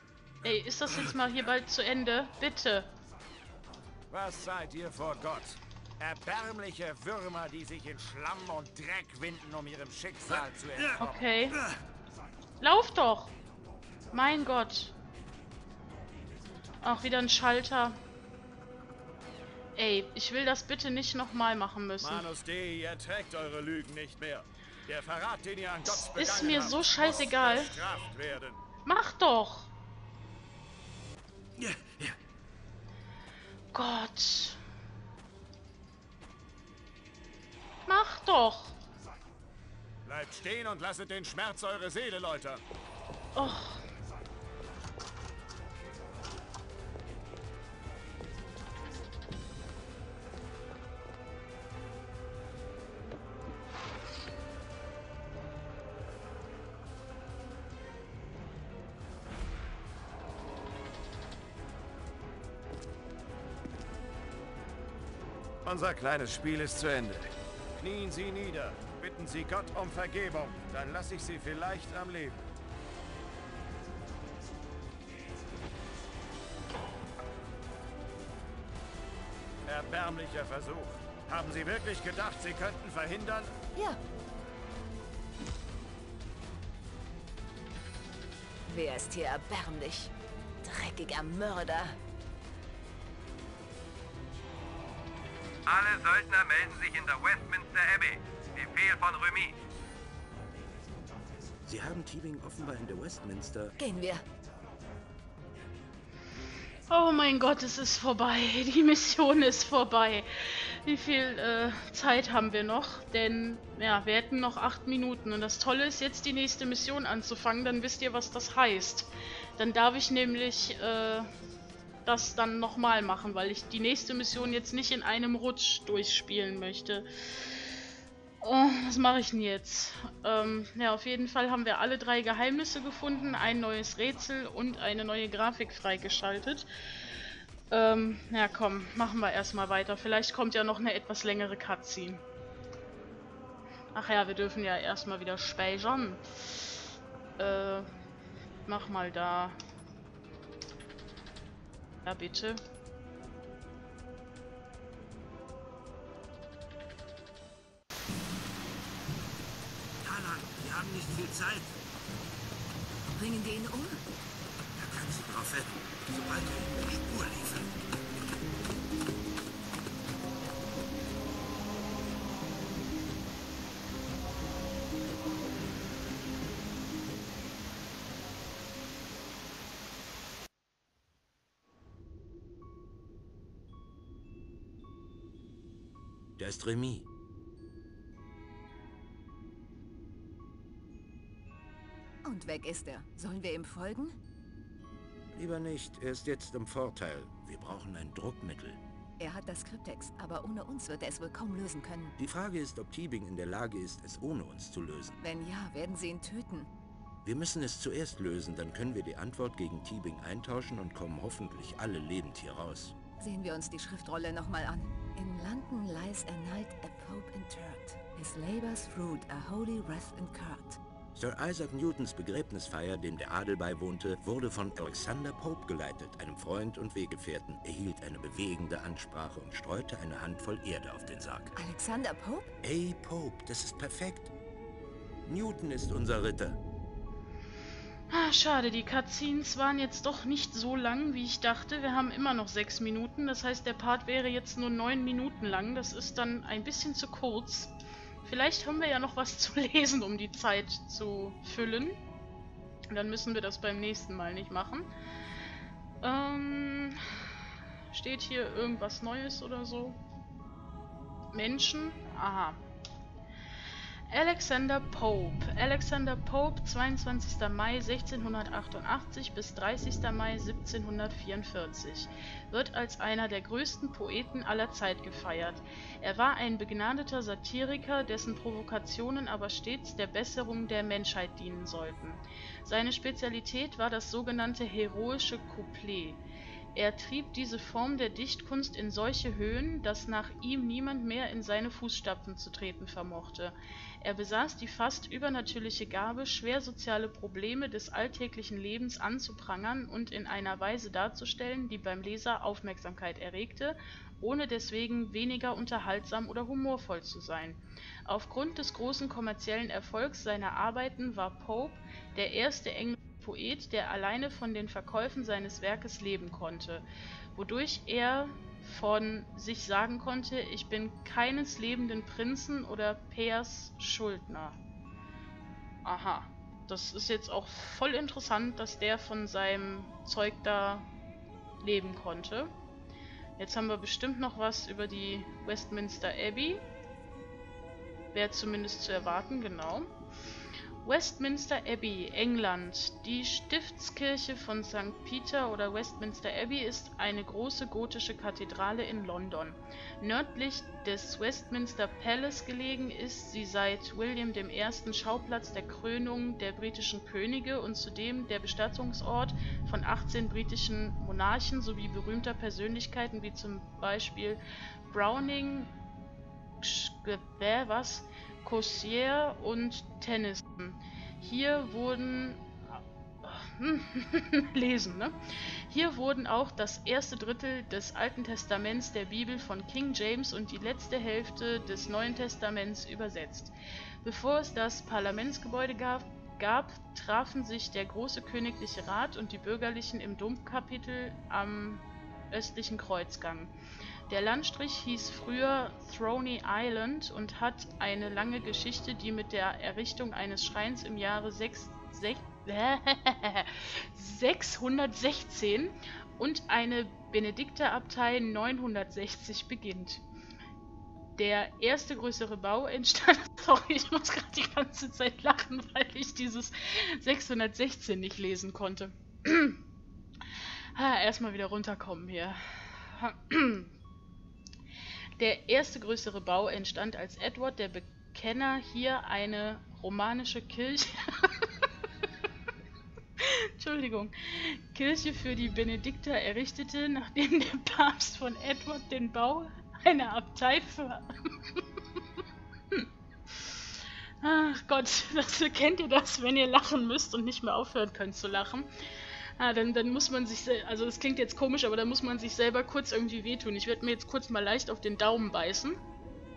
Ey, ist das jetzt mal hier bald zu Ende? Bitte. Was seid ihr vor Gott? Erbärmliche Würmer, die sich in Schlamm und Dreck winden, um ihrem Schicksal zu entkommen. Okay. Lauf doch! Mein Gott. Auch wieder ein Schalter. Ey, ich will das bitte nicht nochmal machen müssen. Manus Dei, ihr trägt eure Lügen nicht mehr. Der Verrat, den ihr an Gott ist begangen mir habt, so scheißegal. werden. Mach doch! Ja, ja. Gott. Mach doch! Bleibt stehen und lasset den Schmerz eure Seele läutern. Och. Unser kleines Spiel ist zu Ende. Knien Sie nieder. Bitten Sie Gott um Vergebung. Dann lasse ich Sie vielleicht am Leben. Erbärmlicher Versuch. Haben Sie wirklich gedacht, Sie könnten verhindern? Ja. Wer ist hier erbärmlich? Dreckiger Mörder. Alle Söldner melden sich in der Westminster Abbey. Befehl von Remy. Sie haben Teabing offenbar in der Westminster. Gehen wir. Oh mein Gott, es ist vorbei. Die Mission ist vorbei. Wie viel äh, Zeit haben wir noch? Denn, ja, wir hätten noch acht Minuten. Und das Tolle ist, jetzt die nächste Mission anzufangen. Dann wisst ihr, was das heißt. Dann darf ich nämlich äh, das dann nochmal machen, weil ich die nächste Mission jetzt nicht in einem Rutsch durchspielen möchte. Oh, was mache ich denn jetzt? Ähm, ja, auf jeden Fall haben wir alle drei Geheimnisse gefunden, ein neues Rätsel und eine neue Grafik freigeschaltet. Ähm, ja komm, machen wir erstmal weiter. Vielleicht kommt ja noch eine etwas längere Cutscene. Ach ja, wir dürfen ja erstmal wieder speichern. Äh, mach mal da. Ja, bitte. Talan, wir haben nicht viel Zeit. Bringen wir ihn um? Da können Sie drauf wetten, sobald wir ihm eine Spur liefern. Da ist Remy. Und weg ist er. Sollen wir ihm folgen? Lieber nicht, er ist jetzt im Vorteil. Wir brauchen ein Druckmittel. Er hat das Kryptex, aber ohne uns wird er es wohl kaum lösen können. Die Frage ist, ob Teabing in der Lage ist, es ohne uns zu lösen. Wenn ja, werden sie ihn töten. Wir müssen es zuerst lösen, dann können wir die Antwort gegen Teabing eintauschen und kommen hoffentlich alle lebend hier raus. Sehen wir uns die Schriftrolle nochmal an. In London lies a knight, a pope interred. His labour's fruit, a holy wreath incurred. Sir Isaac Newtons Begräbnisfeier, dem der Adel beiwohnte, wurde von Alexander Pope geleitet, einem Freund und Weggefährten. Er hielt eine bewegende Ansprache und streute eine Handvoll Erde auf den Sarg. Alexander Pope? Ey, Pope, das ist perfekt. Newton ist unser Ritter. Ah, schade, die Cutscenes waren jetzt doch nicht so lang, wie ich dachte. Wir haben immer noch sechs Minuten. Das heißt, der Part wäre jetzt nur neun Minuten lang. Das ist dann ein bisschen zu kurz. Vielleicht haben wir ja noch was zu lesen, um die Zeit zu füllen. Dann müssen wir das beim nächsten Mal nicht machen. Ähm, steht hier irgendwas Neues oder so? Menschen? Aha. Alexander Pope. Alexander Pope, 22. Mai 1688 bis 30. Mai 1744, wird als einer der größten Poeten aller Zeit gefeiert. Er war ein begnadeter Satiriker, dessen Provokationen aber stets der Besserung der Menschheit dienen sollten. Seine Spezialität war das sogenannte heroische Couplet. Er trieb diese Form der Dichtkunst in solche Höhen, dass nach ihm niemand mehr in seine Fußstapfen zu treten vermochte. Er besaß die fast übernatürliche Gabe, schwer soziale Probleme des alltäglichen Lebens anzuprangern und in einer Weise darzustellen, die beim Leser Aufmerksamkeit erregte, ohne deswegen weniger unterhaltsam oder humorvoll zu sein. Aufgrund des großen kommerziellen Erfolgs seiner Arbeiten war Pope der erste englische Poet, der alleine von den Verkäufen seines Werkes leben konnte, wodurch er von sich sagen konnte, ich bin keines lebenden Prinzen oder Peers Schuldner. Aha, das ist jetzt auch voll interessant, dass der von seinem Zeug da leben konnte. Jetzt haben wir bestimmt noch was über die Westminster Abbey. Wäre zumindest zu erwarten, genau. Westminster Abbey, England. Die Stiftskirche von St. Peter oder Westminster Abbey ist eine große gotische Kathedrale in London. Nördlich des Westminster Palace gelegen ist sie seit William I. Schauplatz der Krönung der britischen Könige und zudem der Bestattungsort von 18 britischen Monarchen sowie berühmter Persönlichkeiten wie zum Beispiel Browning, was? Cossier und Tennyson. Hier wurden lesen, ne? Hier wurden auch das erste Drittel des Alten Testaments der Bibel von King James und die letzte Hälfte des Neuen Testaments übersetzt. Bevor es das Parlamentsgebäude gab, gab, trafen sich der Große Königliche Rat und die Bürgerlichen im Domkapitel am östlichen Kreuzgang. Der Landstrich hieß früher Throny Island und hat eine lange Geschichte, die mit der Errichtung eines Schreins im Jahre 6, 6, 616 und eine Benedikterabtei 960 beginnt. Der erste größere Bau entstand. Sorry, ich muss gerade die ganze Zeit lachen, weil ich dieses 616 nicht lesen konnte. erstmal wieder runterkommen hier. Der erste größere Bau entstand, als Edward der Bekenner hier eine romanische Kirche. Entschuldigung, Kirche für die Benedikter errichtete, nachdem der Papst von Edward den Bau einer Abtei für Ach Gott, das, kennt ihr das, wenn ihr lachen müsst und nicht mehr aufhören könnt zu lachen? Ah, dann, dann muss man sich, also das klingt jetzt komisch, aber dann muss man sich selber kurz irgendwie wehtun. Ich werde mir jetzt kurz mal leicht auf den Daumen beißen.